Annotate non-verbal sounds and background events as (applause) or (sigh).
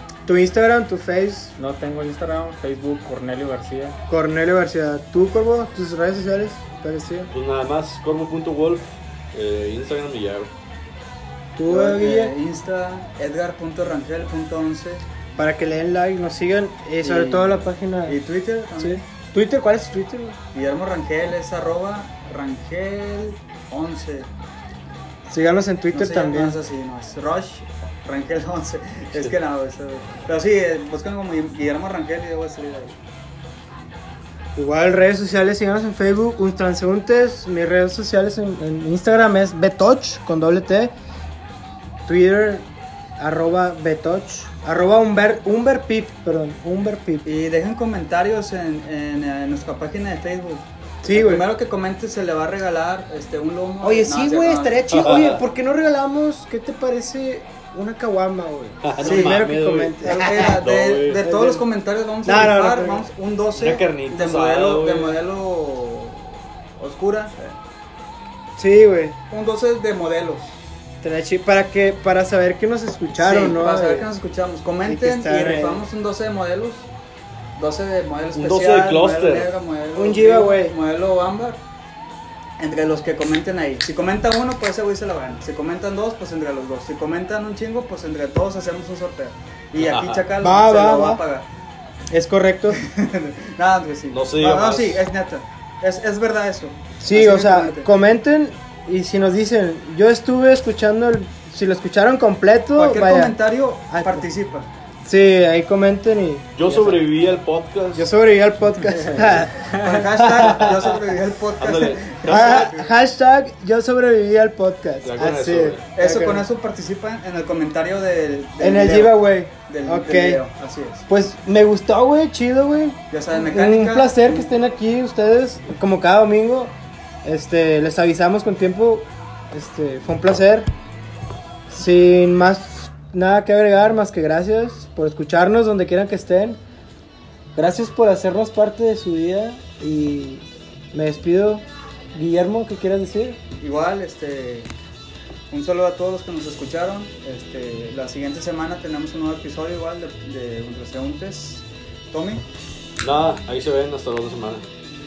Tu Instagram, tu Face, No tengo Instagram, Facebook, Cornelio García. Cornelio García. ¿Tú, Corvo? ¿Tus redes sociales? Parecido. Pues nada más, corvo.wolf, eh, Instagram y ya, güey. ¿Tú, eh, Guille? Insta, edgar.rangel.11 Para que le den like, nos sigan, eh, sobre Y- todo la página. y Twitter. Sí. también. ¿Twitter? ¿Cuál es tu Twitter? güey? Guillermo Rangel es arroba rangel11. Síganos en Twitter no sé, también. No es así, no es Rush (laughs) Rangel 11. Es que no, eso. Pero sí, eh, buscan como Guillermo Rangel y debo de salir ahí. Igual redes sociales, síganos en Facebook, un transeúntes. Mis redes sociales en, en Instagram es betoch con doble T. Twitter arroba betoch. Arroba umber, umberpip, perdón, umberpip. Y dejen comentarios en, en, eh, nuestra página de Facebook. Sí, El güey. primero que comente se le va a regalar este, un lomo. Oye, No, sí, cierto, güey, no. estaría chido. Oye, ¿por qué no regalamos, qué te parece, una caguama, (laughs) güey? Ah, No sí, primero mames, que güey. comente. Pero, mira, No, de, güey. de todos los comentarios vamos a No, no, no, rifar, no, no. vamos un 12 Una carnita de asada, modelo, de güey. modelo oscura, Sí, güey. un 12 de modelos. Estaría chido para que para saber que nos escucharon, Sí, ¿no? Para saber Eh, que nos escuchamos. Hay que Comenten estar, y eh. rifamos un 12 de modelos. 12 de modelos Un 12 de clúster. Un giveaway. Modelo ámbar. Entre los que comenten ahí. Si comenta uno, pues ese güey se la gana. Si comentan dos, pues entre los dos. Si comentan un chingo, pues entre todos hacemos un sorteo. Y aquí Ajá. Chacal Va, se va, lo va, va. a pagar. (laughs) Es correcto. Nada, pues sí. No se diga no, no, más. sí, es neta. Es, es verdad eso. Sí, Así o que sea, comenten. comenten y si nos dicen, yo estuve escuchando, el- si lo escucharon completo, cualquier vaya. comentario Ay, pues. participa. Sí, ahí comenten y Yo sobreviví al podcast. yo sobreviví al (laughs) podcast. (laughs) Con el hashtag, yo sobreviví al podcast. Ándale. (laughs) Ah, Hashtag yo sobreviví al podcast. Ya con Así. eso, güey. Eso Ya con eso participan en el comentario del, del En el video, giveaway. Del, ok. del video, así es. Pues me gustó, güey, chido, güey. Ya saben, mecánica. Un placer que estén aquí ustedes, como cada domingo. Este, les avisamos con tiempo. Este, fue un placer. Sin más nada que agregar, más que gracias por escucharnos donde quieran que estén. Gracias por hacernos parte de su día y me despido. Guillermo, ¿qué quieres decir? Igual, este. Un saludo a todos los que nos escucharon. Este, la siguiente semana tenemos un nuevo episodio igual de, de Ultraseuntes. Tommy, Nada, ahí se ven hasta la otra semana.